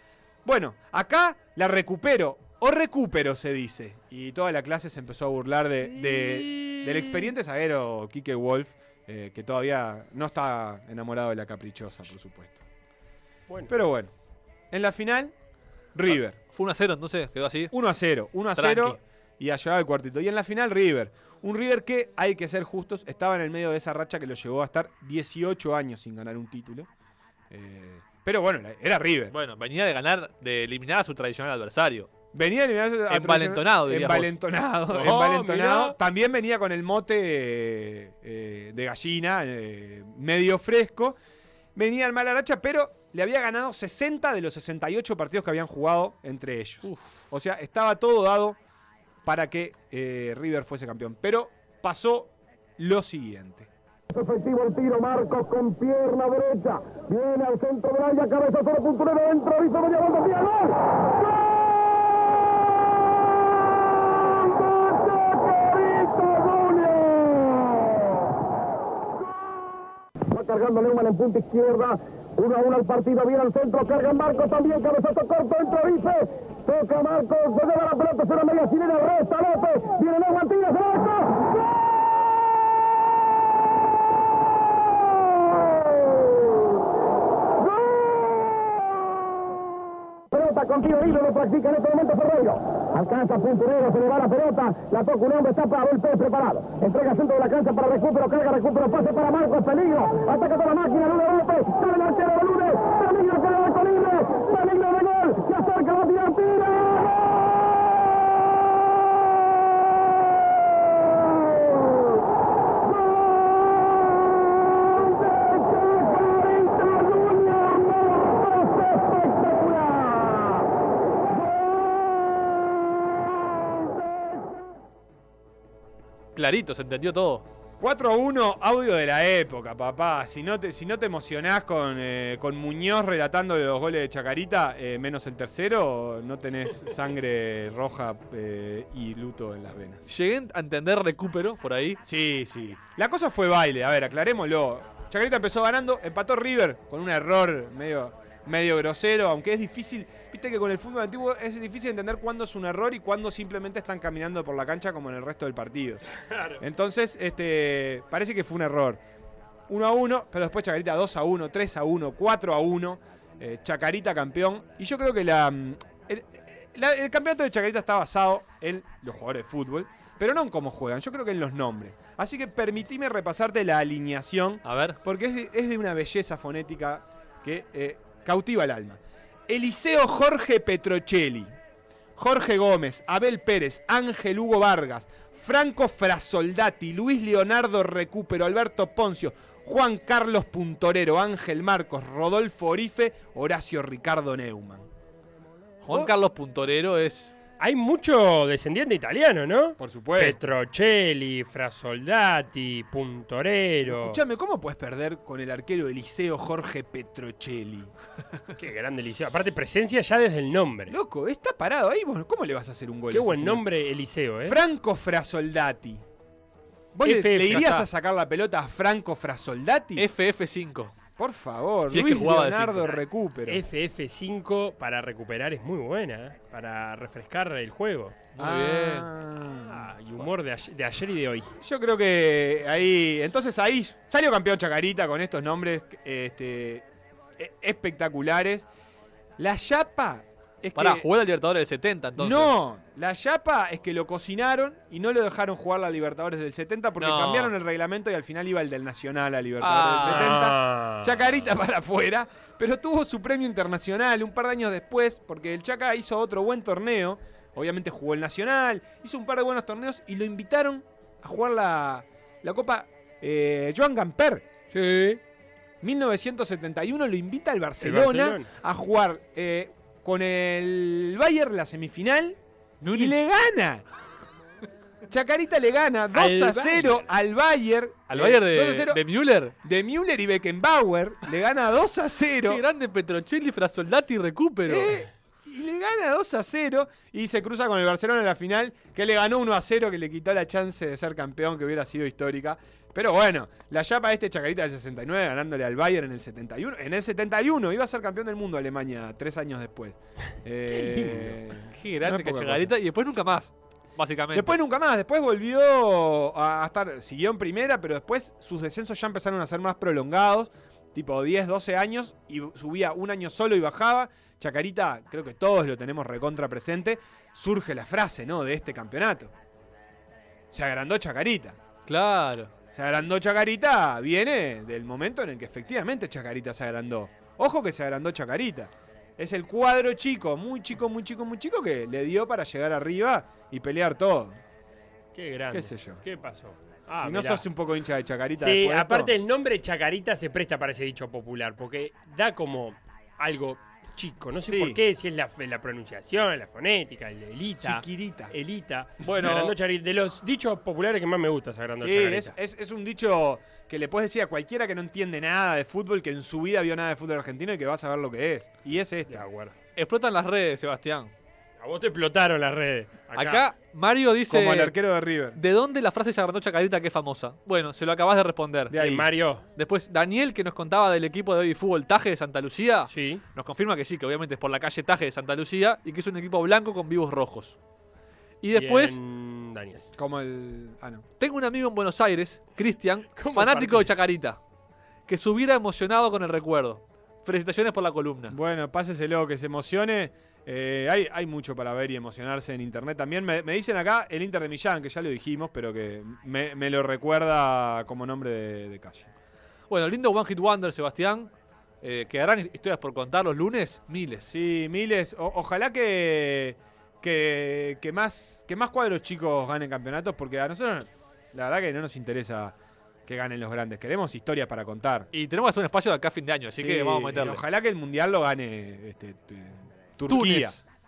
Bueno, acá la recupero o recupero se dice. Y toda la clase se empezó a burlar de, de- del experiente zaguero Quique Wolf, eh, que todavía no está enamorado de la caprichosa, por supuesto. Bueno, Pero bueno, en la final, River. Fue 1 a 0, entonces quedó así. 1 a 0, 1 a Ah. Tranqui. 0 y ha llegado el cuartito. Y en la final, River. Un River que, hay que ser justos, estaba en el medio de esa racha que lo llevó a estar 18 años sin ganar un título. Eh, pero bueno, la- era River. Bueno, venía de ganar, de eliminar a su tradicional adversario. Venía eliminado a- a- Envalentonado, dirías vos. Envalentonado, Oh, envalentonado. mirá. También venía con el mote eh, eh, de gallina, eh, medio fresco. Venía al mala racha, pero le había ganado 60 de los 68 partidos que habían jugado entre ellos. Uf. O sea, estaba todo dado para que eh, River fuese campeón. Pero pasó lo siguiente. Efectivo el tiro, Marcos con pierna derecha. Viene al centro de área, cabeza sobre punturero, dentro, aviso, media vuelta, tira, gol. ¡Gol! ¡De Chacarito Junior! Va cargando Neumann en punta izquierda. Uno a uno el partido, viene al centro, carga Marcos también, cabezazo corto, dentro, dice. Toca Marcos, se lleva la pelota, se la media chilena, resta López, viene Neumann, tira, se la ¡Gol! Pelota con tiro libre lo practica en este momento Ferreiro. Alcanza Punturero, se le va la pelota, la toca un hombre, está para Volpe preparado. Entrega al centro de la cancha para recupero, carga, recupero, pase para Marcos, peligro. Ataca toda la máquina, Lula Volpe, sale el arquero de Lula, peligro para el arco libre, peligro de gol, se acerca, va a tirar, tira. Clarito, se entendió todo. 4 a 1, audio de la época, papá. Si no te, si no te emocionás con, eh, con Muñoz relatando los goles de Chacarita, eh, menos el tercero, no tenés sangre roja eh, y luto en las venas. Llegué a entender recupero por ahí. Sí, sí. La cosa fue baile, a ver, aclarémoslo. Chacarita empezó ganando, empató River con un error medio, medio grosero, aunque es difícil. Viste que con el fútbol antiguo es difícil entender cuándo es un error y cuándo simplemente están caminando por la cancha como en el resto del partido. Entonces, este, parece que fue un error. 1 a 1, pero después Chacarita 2 a 1, 3 a 1, 4 a 1. eh, Chacarita campeón. Y yo creo que la, mm, el, la- el campeonato de Chacarita está basado en los jugadores de fútbol, pero no en cómo juegan, yo creo que en los nombres. Así que permitime repasarte la alineación, A ver. porque es de, es de una belleza fonética que eh, cautiva el alma. Eliseo Jorge Petrocelli, Jorge Gómez, Abel Pérez, Ángel Hugo Vargas, Franco Frasoldati, Luis Leonardo Recupero, Alberto Poncio, Juan Carlos Puntorero, Ángel Marcos, Rodolfo Orife, Horacio Ricardo Neumann. Oh. Juan Carlos Puntorero es. hay mucho descendiente italiano, ¿no? Por supuesto. Petrocelli, Frasoldati, Puntorero. Escúchame, ¿cómo puedes perder con el arquero Eliseo Jorge Petrocelli? Qué grande Eliseo. Aparte, presencia ya desde el nombre. Loco, está parado ahí. vos, ¿Cómo le vas a hacer un gol? Qué a ese buen señor? nombre Eliseo, ¿eh? Franco Frasoldati. ¿Vos le, FF, le irías acá. a sacar la pelota a Franco Frasoldati? FF5. Por favor, Si es que Luis jugaba de Leonardo cinco. Recupero. FF5 para recuperar es muy buena, ¿eh? para refrescar el juego. Muy Ah. Ah, y humor de ayer, de ayer y de hoy. Yo creo que ahí. Entonces ahí salió campeón Chacarita con estos nombres este, e- espectaculares. La Yapa es bien. Para que. jugar al Libertadores del 70, entonces. No, la Yapa es que lo cocinaron y no lo dejaron jugar la Libertadores del 70 porque No. cambiaron el reglamento y al final iba el del Nacional a Libertadores Ah. del 70. Chacarita para afuera, pero tuvo su premio internacional un par de años después, porque el Chaca hizo otro buen torneo, obviamente jugó el Nacional, hizo un par de buenos torneos y lo invitaron a jugar la, la Copa eh, Joan Gamper. Sí. Eh, 1971 lo invita al Barcelona, Barcelona. a jugar eh, con el Bayern la semifinal Múnich. y le gana. Chacarita le gana 2 a Al 0 al Bayern. Al Eh, Bayern 2 a 0 de, de Müller. de Müller y Beckenbauer le gana 2 a 0. Qué grande Petrocelli, Frasoldati y recupero. Eh, y y le gana 2 a 0 y se cruza con el Barcelona en la final, que le ganó 1 a 0, que le quitó la chance de ser campeón, que hubiera sido histórica. Pero bueno, la chapa de este Chacarita del 69 ganándole al Bayern en el 71. En el 71 iba a ser campeón del mundo Alemania tres años después. Eh, Qué no grande es poca Chacarita. Y después nunca más, básicamente. Después nunca más, después volvió a a estar, siguió en primera, pero después sus descensos ya empezaron a ser más prolongados, tipo 10, 12 años, y subía un año solo y bajaba. Chacarita, creo que todos lo tenemos recontra presente, surge la frase, ¿no? De este campeonato. Se agrandó Chacarita. Claro. Se agrandó Chacarita, viene del momento en el que efectivamente Chacarita se agrandó. Ojo que se agrandó Chacarita. Es el cuadro chico, muy chico, muy chico, muy chico, que le dio para llegar arriba y pelear todo. Qué grande. qué sé yo. ¿Qué pasó? Ah, si no mirá. sos un poco hincha de Chacarita. Sí, después de aparte esto, el nombre Chacarita se presta para ese dicho popular, porque da como algo chico. No sé Sí. por qué, si es la, la pronunciación, la fonética, el elita. Chiquirita. Elita. Bueno. Sagrando Chacarita. De los dichos populares que más me gusta, Sagrando Sí, Chacarita. es, este. es- es un dicho que le puedes decir a cualquiera que no entiende nada de fútbol, que en su vida vio nada de fútbol argentino y que va a saber lo que es. Y es este. Ya, bueno. Explotan las redes, Sebastián. A vos te explotaron las redes. Acá, Mario dice. Como el arquero de River. ¿De dónde la frase se agrandó Chacarita que es famosa? Bueno, se lo acabas de responder. De ahí. Eh, Mario. Después, Daniel, que nos contaba del equipo de hoy fútbol Taje de Santa Lucía, Sí. nos confirma que sí, que obviamente es por la calle Taje de Santa Lucía y que es un equipo blanco con vivos rojos. Y después, Bien, Daniel. Como el. Ah, no. tengo un amigo en Buenos Aires, Cristian, ¿Cómo fanático de parte? Chacarita, que se hubiera emocionado con el recuerdo. Felicitaciones por la columna. Ah. Bueno, páseselo, que se emocione. Eh, hay, hay mucho para ver y emocionarse en internet también. Me, me dicen acá el Inter de Millán, que ya lo dijimos, pero que me, me lo recuerda como nombre de, de calle. Bueno, lindo One Hit Wonder, Sebastián. Eh, quedarán historias por contar los lunes, miles. Sí, miles. O- ojalá que, que, que más, que más cuadros chicos ganen campeonatos, porque a nosotros la verdad que no nos interesa que ganen los grandes. Queremos historias para contar. Y tenemos que hacer un espacio de acá a fin de año, así que Sí, vamos a meterle. Ojalá que el Mundial lo gane este, tu- Turquía, Túnez.